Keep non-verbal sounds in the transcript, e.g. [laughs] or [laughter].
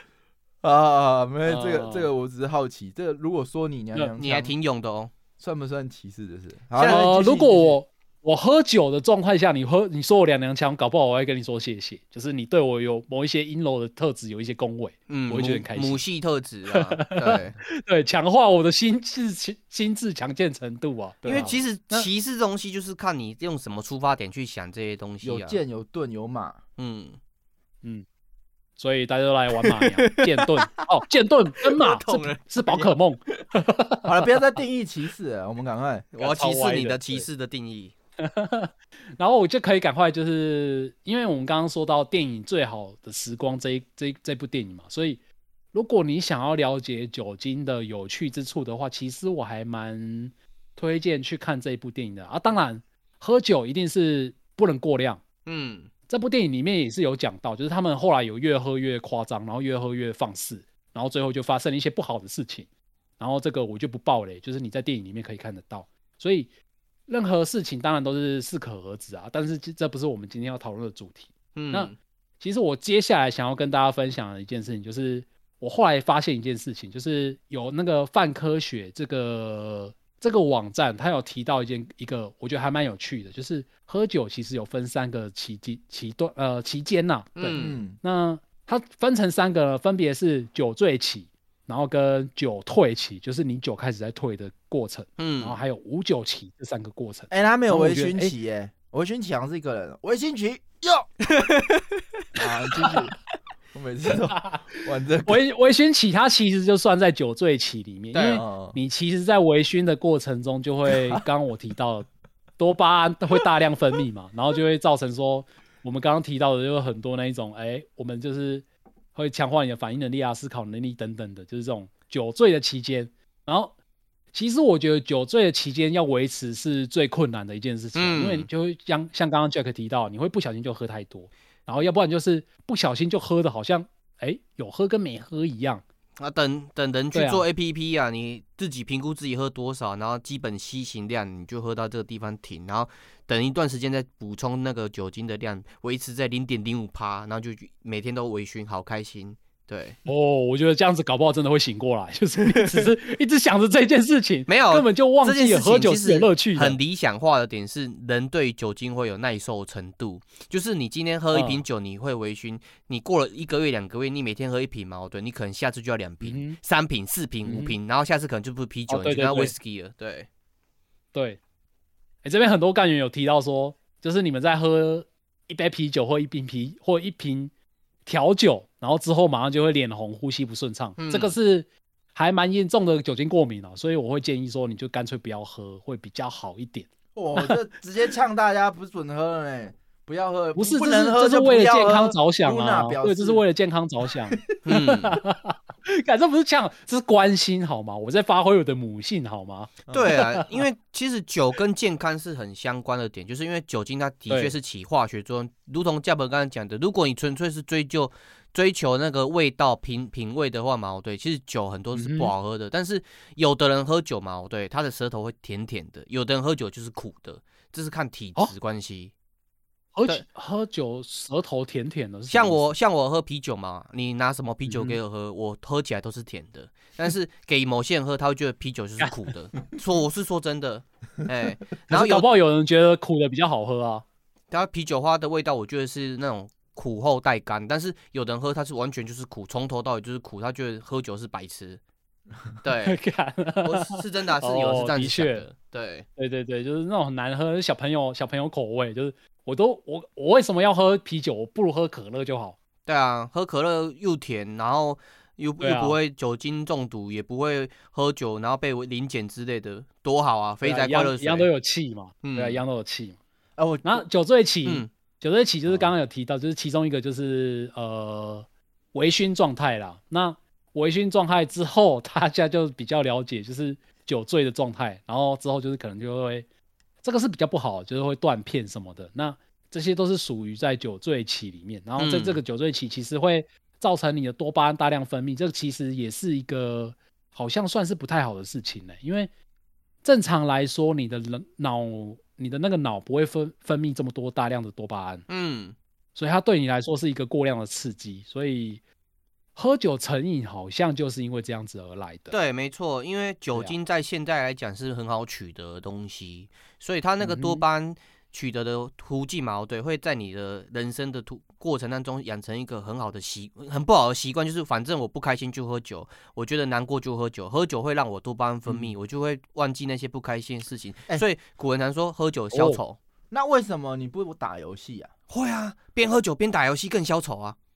啊，没有这哦个这个我只是好奇，这个如果说你娘那娘你还腔挺勇的哦。算不算歧视的 [laughs] 事？好，现在那呃，继续如果继续我我喝酒的状态下，你喝你说我娘娘腔，搞不好我会跟你说谢谢，就是你对我有某一些阴柔的特质，有一些恭维，嗯，我会觉得很开母心母系特质啊，对，对，强化我的心智心心智强健程度啊。 [laughs] 对因啊为其实那歧视东西就是看你用什么出发点去想这些东西有啊。剑有盾有马，嗯，所以大家都来玩马娘剑盾哦，剑盾跟马我懂了是是宝可梦，哎好了，不要再定义歧视 [laughs] 了，我们赶快。我要超歧歪视你的的对歧视的定义。然后我就可以赶快就是，因为我们刚刚说到电影最好的时光这一这一这部电影嘛，所以如果你想要了解酒精的有趣之处的话，其实我还蛮推荐去看这一部电影的啊。当然，喝酒一定是不能过量。嗯，这部电影里面也是有讲到，就是他们后来有越喝越夸张，然后越喝越放肆，然后最后就发生了一些不好的事情。然后这个我就不爆雷，就是你在电影里面可以看得到。所以任何事情当然都是适可而止啊，但是这这不是我们今天要讨论的主题。那嗯，其实我接下来想要跟大家分享的一件事情，就是我后来发现一件事情，就是有那个泛科学这个这个网站，它有提到一件一个我觉得还蛮有趣的，就是喝酒其实有分三个期间期段呃期间呐、对，嗯嗯，那它分成三个呢，分别是酒醉期，然后跟酒退期，就是你酒开始在退的过程，然后嗯，还有无酒期这三个过程。哎、他没有然后我微觉得醺哎期耶，微醺期好像是一个人，微醺期哟。 [laughs] 啊，继续， [laughs] 我每次都 [laughs] 玩这个。微微醺期，它其实就算在酒醉期里面，因对为哦你其实，在微醺的过程中，就会刚刚我提到的多巴胺会大量分泌嘛，然后就会造成说我们刚刚提到的，就是很多那一种，哎，我们就是会强化你的反应能力啊、思考能力等等的，就是这种酒醉的期间，然后其实我觉得酒醉的期间要维持是最困难的一件事情，啊嗯因为你就会像像刚刚 Jack 提到，你会不小心就喝太多，然后要不然就是不小心就喝的好像哎有喝跟没喝一样，啊，等等人去对啊做 APP 啊，你自己评估自己喝多少，然后基本吸行量你就喝到这个地方停，然后等一段时间再补充那个酒精的量，维持在零点零五趴，然后就每天都微醺，好开心。对， [laughs] 哦，我觉得这样子搞不好真的会醒过来， [laughs] 就是你只是一直想着这件事 [laughs] 情，没有根本就忘这件记事了喝情酒其是实有乐趣的。很理想化的点是，人对酒精会有耐受程度，就是你今天喝一瓶嗯酒，你会微醺，你过了一个月、两个月，你每天喝一瓶嘛，哦对，你可能下次就要两瓶、嗯哼三瓶、四瓶、嗯五哼瓶，然后下次可能就不是啤酒，哦对你就跟对对 whisky 了，对。对，哎、这边很多干员有提到说，就是你们在喝一杯啤酒或一瓶啤或一瓶调酒，然后之后马上就会脸红、呼吸不顺畅，嗯这个是还蛮严重的酒精过敏啊，所以我会建议说，你就干脆不要喝，会比较好一点。我这直接呛大家不准喝了呢，不要喝，不是，不这能是喝这是就不为了要健喝康着想啊 Luna，表对，示这是为了健康着想。嗯， [laughs] 感这不是呛，这是关心好吗？我在发挥我的母性好吗？对啊，因为其实酒跟健康是很相关的点，就是因为酒精它的确对是起化学作用，如同嘉本刚才讲的，如果你纯粹是追究追求那个味道品品味的话嘛，哦对，其实酒很多是嗯不哼好喝的，但是有的人喝酒嘛，哦对，他的舌头会甜甜的，有的人喝酒就是苦的，这是看体哦质关系。喝对酒喝酒舌头甜甜的，是什么像意思我像我喝啤酒嘛，你拿什么啤酒给嗯我喝，我喝起来都是甜的，但是给某些人喝，他会觉得啤酒就是苦 [laughs] 的，说我是说真的，哎，然然后后有搞不好有人觉得苦的比较好喝啊。它啤酒花的味道，我觉得是那种苦后带甘，但是有的人喝它是完全就是苦，从头到尾就是苦，他觉得喝酒是白痴。 [laughs] 对，看，我是是真的啊、是有人是哦这样子想的确的。对，对对对，就是那种很难喝小朋友小朋友口味，就是我都我我为什么要喝啤酒？我不如喝可乐就好。对啊，喝可乐又甜，然后又、对又啊不会酒精中毒，也不会喝酒然后被临检之类的，多好啊！肥对啊宅一快样乐一水样都有气嘛，嗯对啊，一样都有气嘛。啊，我然后酒醉期，嗯，酒醉期就是刚刚有提到，就是其中一个就是呃微醺状态啦。那微醺状态之后，大家就比较了解就是酒醉的状态，然后之后就是可能就会这个是比较不好，就是会断片什么的。那这些都是属于在酒醉期里面，然后在嗯这个酒醉期其实会造成你的多巴胺大量分泌，这个其实也是一个好像算是不太好的事情呢、因为正常来说，你的人脑你的那个脑不会分分泌这么多大量的多巴胺，嗯，所以它对你来说是一个过量的刺激，所以喝酒成瘾好像就是因为这样子而来的。对，没错，因为酒对啊精在现在来讲是很好取得的东西，所以它那个嗯多哼巴胺取得的途径嘛，对，会在你的人生的途过程当中养成一个很好的习，很不好的习惯，就是反正我不开心就喝酒，我觉得难过就喝酒，喝酒会让我多巴胺分嗯泌，我就会忘记那些不开心的事情，哎所以古人常说喝酒消哦愁，那为什么你不打游戏啊？会啊，边喝酒边打游戏更消愁 [laughs] 啊，